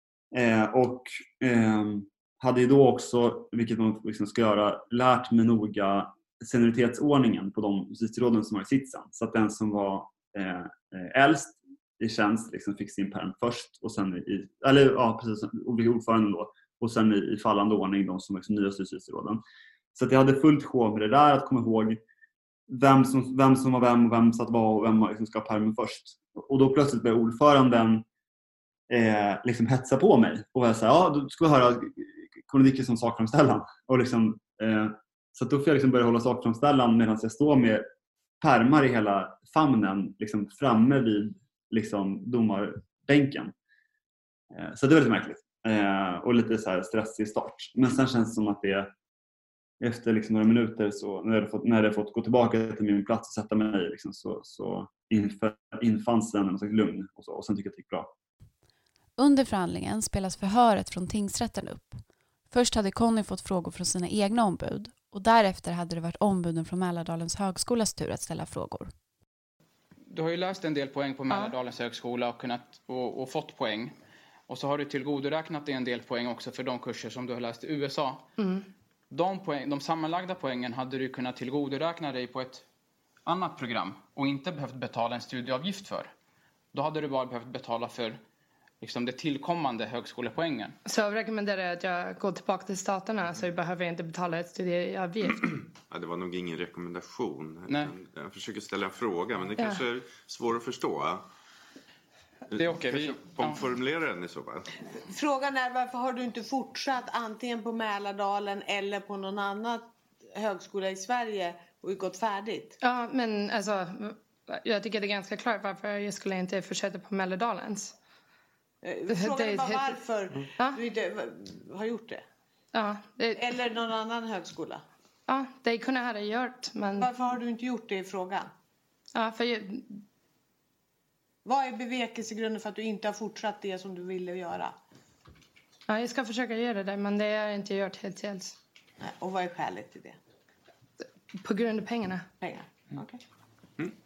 Eh, och eh, hade ju då också, vilket man liksom ska göra, lärt mig noga senioritetsordningen på de justitieråden som var i sitsen. Så att den som var eh, eh, äldst i tjänst liksom fick sin perm först och sen i, eller ja precis, ordföranden då och sen i, i fallande ordning de som var liksom nya justitieråden. Så att jag hade fullt sjå med det där att komma ihåg vem som, vem som var vem och vem satt var och vem liksom ska ha permen först. Och då plötsligt började ordföranden eh, liksom hetsa på mig och jag sa ja då ska vi höra Conny Dickinson sakframställan. Och liksom, eh, så då får jag liksom börja hålla sakframställan medan jag står med pärmar i hela famnen liksom framme vid liksom, domarbänken. Eh, så det är väldigt märkligt eh, och lite så här stressig start. Men sen känns det som att det efter liksom några minuter så när jag, fått, när jag fått gå tillbaka till min plats och sätta mig liksom, så, så infann sig en slags lugn och, så, och sen tycker jag att det gick bra. Under förhandlingen spelas förhöret från tingsrätten upp. Först hade Conny fått frågor från sina egna ombud och därefter hade det varit ombuden från Mälardalens högskolas tur att ställa frågor. Du har ju läst en del poäng på Mälardalens ja. högskola och, kunnat, och, och, fått poäng. Och så har du tillgodoräknat dig en del poäng också för de kurser som du har läst i USA. Mm. De, poäng, de sammanlagda poängen hade du kunnat tillgodoräkna dig på ett annat program och inte behövt betala en studieavgift för. Då hade du bara behövt betala för liksom det tillkommande högskolepoängen. Så jag rekommenderar att jag går tillbaka till staterna så jag behöver inte betala ett studieavgift. Ja, det var nog ingen rekommendation. Nej. Jag försöker ställa en fråga men det ja. kanske är svårt att förstå. Det är okej. Okay. Omformulera den i så fall. Frågan är varför har du inte fortsatt antingen på Mälardalen eller på någon annan högskola i Sverige och gått färdigt? Ja, men alltså jag tycker det är ganska klart varför jag skulle inte fortsätta på Mälardalens. Eh, frågan är bara varför mm. du inte har gjort det. Ja, det... Eller någon annan högskola. Ja, det kunde jag ha gjort. Men... Varför har du inte gjort det i frågan? Ja, för jag... Vad är bevekelsegrunden för att du inte har fortsatt det som du ville göra? Ja, jag ska försöka göra det, men det har jag inte gjort hittills. Nej, och vad är skälet till det? På grund av pengarna. Pengar, okej. Okay. Mm.